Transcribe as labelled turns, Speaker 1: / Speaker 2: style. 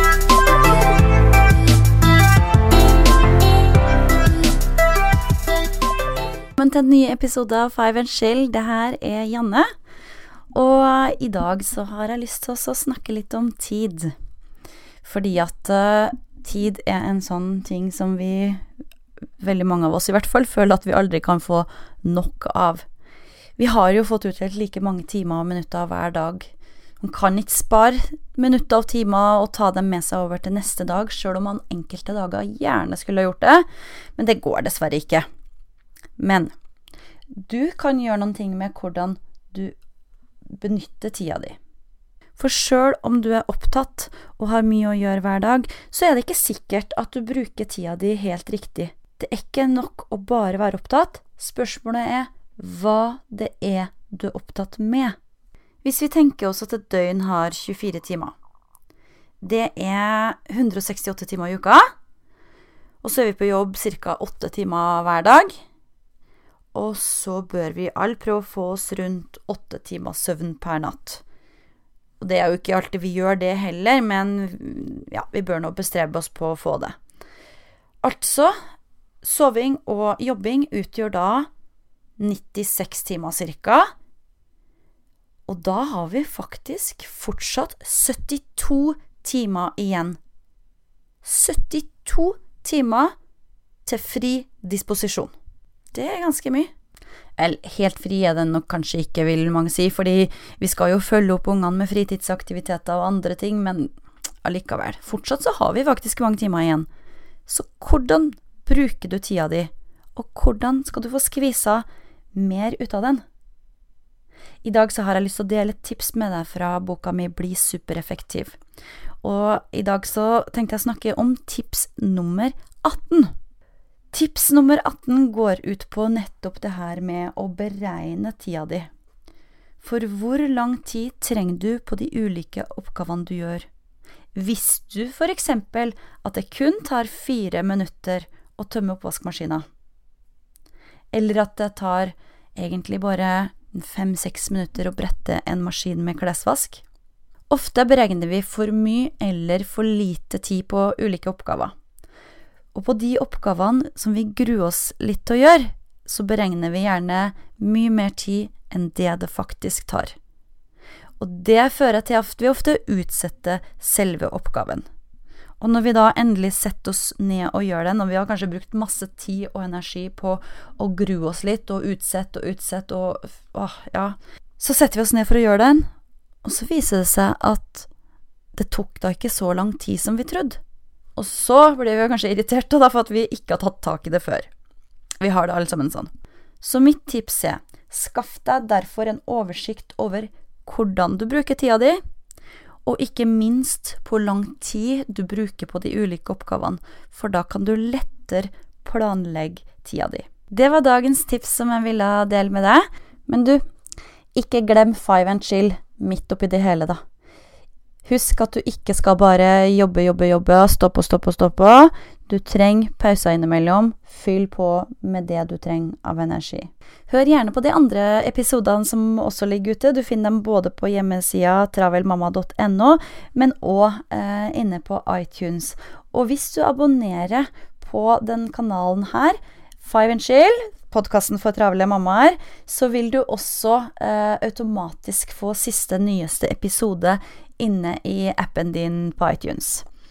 Speaker 1: Velkommen til en ny episode av Five and Chill. Det her er Janne. Og i dag så har jeg lyst til å snakke litt om tid. Fordi at uh, tid er en sånn ting som vi, veldig mange av oss i hvert fall, føler at vi aldri kan få nok av. Vi har jo fått utdelt like mange timer og minutter hver dag. Man kan ikke spare minutter og timer og ta dem med seg over til neste dag, sjøl om man enkelte dager gjerne skulle ha gjort det, men det går dessverre ikke. Men du kan gjøre noen ting med hvordan du benytter tida di. For sjøl om du er opptatt og har mye å gjøre hver dag, så er det ikke sikkert at du bruker tida di helt riktig. Det er ikke nok å bare være opptatt, spørsmålet er hva det er du er opptatt med. Hvis vi tenker oss at et døgn har 24 timer, det er 168 timer i uka, og så er vi på jobb ca. 8 timer hver dag. Og så bør vi alle prøve å få oss rundt 8 timer søvn per natt. Og det er jo ikke alltid vi gjør det heller, men ja, vi bør nå bestrebe oss på å få det. Altså, soving og jobbing utgjør da 96 timer cirka. Og da har vi faktisk fortsatt 72 timer igjen. 72 timer til fri disposisjon. Det er ganske mye. Eller helt fri er den nok kanskje ikke, vil mange si, fordi vi skal jo følge opp ungene med fritidsaktiviteter og andre ting, men allikevel. Fortsatt så har vi faktisk mange timer igjen. Så hvordan bruker du tida di, og hvordan skal du få skvisa mer ut av den? I dag så har jeg lyst til å dele et tips med deg fra boka mi Bli supereffektiv. Og i dag så tenkte jeg å snakke om tips nummer 18. Tips nummer 18 går ut på nettopp det her med å beregne tida di. For hvor lang tid trenger du på de ulike oppgavene du gjør? Visste du for eksempel at det kun tar fire minutter å tømme oppvaskmaskina? Eller at det tar egentlig bare fem–seks minutter å brette en maskin med klesvask? Ofte beregner vi for mye eller for lite tid på ulike oppgaver. Og på de oppgavene som vi gruer oss litt til å gjøre, så beregner vi gjerne mye mer tid enn det det faktisk tar. Og det fører til at vi ofte utsetter selve oppgaven. Og når vi da endelig setter oss ned og gjør den, og vi har kanskje brukt masse tid og energi på å grue oss litt og utsette og utsette og åh, ja, så setter vi oss ned for å gjøre den, og så viser det seg at det tok da ikke så lang tid som vi trodde. Og så blir vi kanskje irriterte da for at vi ikke har tatt tak i det før. Vi har det alle sammen sånn. Så mitt tips er skaff deg derfor en oversikt over hvordan du bruker tida di, og ikke minst hvor lang tid du bruker på de ulike oppgavene, for da kan du lettere planlegge tida di. Det var dagens tips som jeg ville dele med deg. Men du, ikke glem five and chill midt oppi det hele, da. Husk at du ikke skal bare jobbe, jobbe, jobbe, stoppe og stoppe og stoppe. Du trenger pauser innimellom. Fyll på med det du trenger av energi. Hør gjerne på de andre episodene som også ligger ute. Du finner dem både på hjemmesida travelmamma.no, men òg eh, inne på iTunes. Og hvis du abonnerer på den kanalen her, Five and Chill, podkasten for travle mammaer, så vil du også eh, automatisk få siste, nyeste episode inne i appen din på iTunes.